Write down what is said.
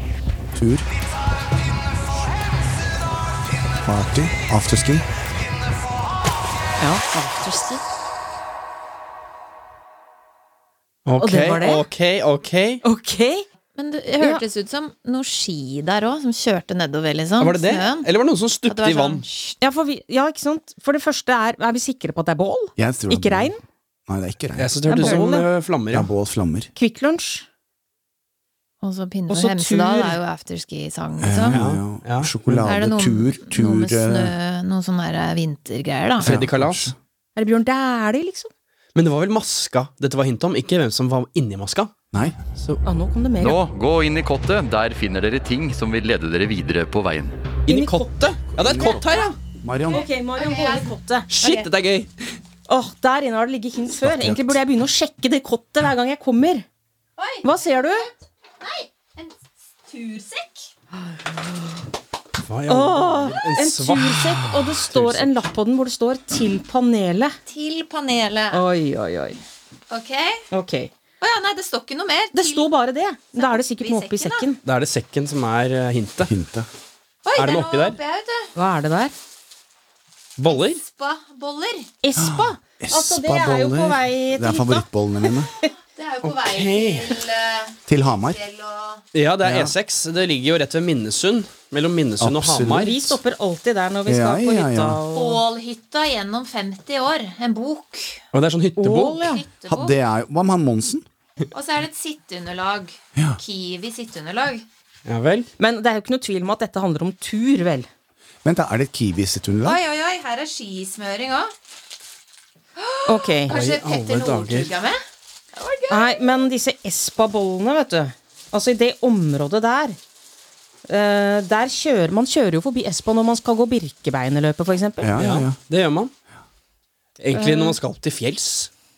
Tur. Party. Afterski. Ja, afterski. Ok, det var det? ok, ok. Ok. Men det hørtes ut som noe ski der òg, som kjørte nedover, liksom. Var det det? Snøen. Eller var det noen som At det stupte var i vann? sånn, Ja, for vi, ja, ikke sant. For det første er Er vi sikre på at det er bål? Jeg tror det er Ikke bål. regn? Nei, det er ikke regn. Jeg synes det hørtes ut som eh, flammer, Det ja. er bål flammer. Kvikk Lunsj? Og så pinne Og så for Hemsedal tur. er jo afterski-sang, liksom. Ja, ja. Ja. Er det Sjokolade, noe, tur, tur noe med eh, snø, noe sånn der vintergreier, da? Freddy Kalas. kanskje. Er det Bjørn Dæhlie, liksom? Men det var vel maska dette var hint om, ikke hvem som var inni maska. Nei. Ja, Ah, nå kom det mer. Nå, gå inn i kottet. Der finner dere ting som vil lede dere videre på veien. Inni kottet? Ja, det er et kott her, ja! Marion. Ok, Marion, gå over kottet. Shit, dette er gøy! Åh, Der inne har det ligget hint før. Egentlig burde jeg begynne å sjekke det kottet hver gang jeg kommer. Hva ser du? Hva i all verden? En En svart tursekk, og det står en lapp på den hvor det står 'Til panelet'. Til panelet. Oi, oi, oi. Ok? Ok. Å ja, nei, det står ikke noe mer. Det Til- står bare det. Da er det sikkert noe oppi Oppi sekken, sekken. Da er det sekken som er eh, hintet. Hintet. Oi, Er det noe oppi der? oppi her, vet du. Hva er det der? Boller? Spaboller. Espa! Altså, det er jo på Espaboller. vei Det er til hytta. favorittbollene mine. Det er jo på Ok. vei til eh, Til Hamar. fjell og Ja, det er E6. Det ligger jo rett ved Minnesund. Mellom Minnesund Absolutt. og Hamar. Vi stopper alltid der når vi Ja, skal på ja, hytta. ja. Og... Ålhytta gjennom 50 år. En bok. Og det er sånn hyttebok. Ål, ja. Ha, Hyttebok. det er jo Hva med han Monsen? Og så er det et sitteunderlag. Ja. Kiwi sitteunderlag. Ja vel. Men det er jo ikke noe tvil om at dette handler om tur, vel? Vent, da, er det et Kiwi sitt underlag? Oi, oi, oi, her er skismøring òg. Ok. Kanskje Oi, alle Petter Northug dager. er med? Nei, men disse Espa-bollene, vet du. Altså, i det området der eh, Der kjører Man kjører jo forbi Espa når man skal gå Birkebeinerløpet, for eksempel. Ja, ja, Ja, ja. det gjør man. Eh. Egentlig når man skal opp til fjells.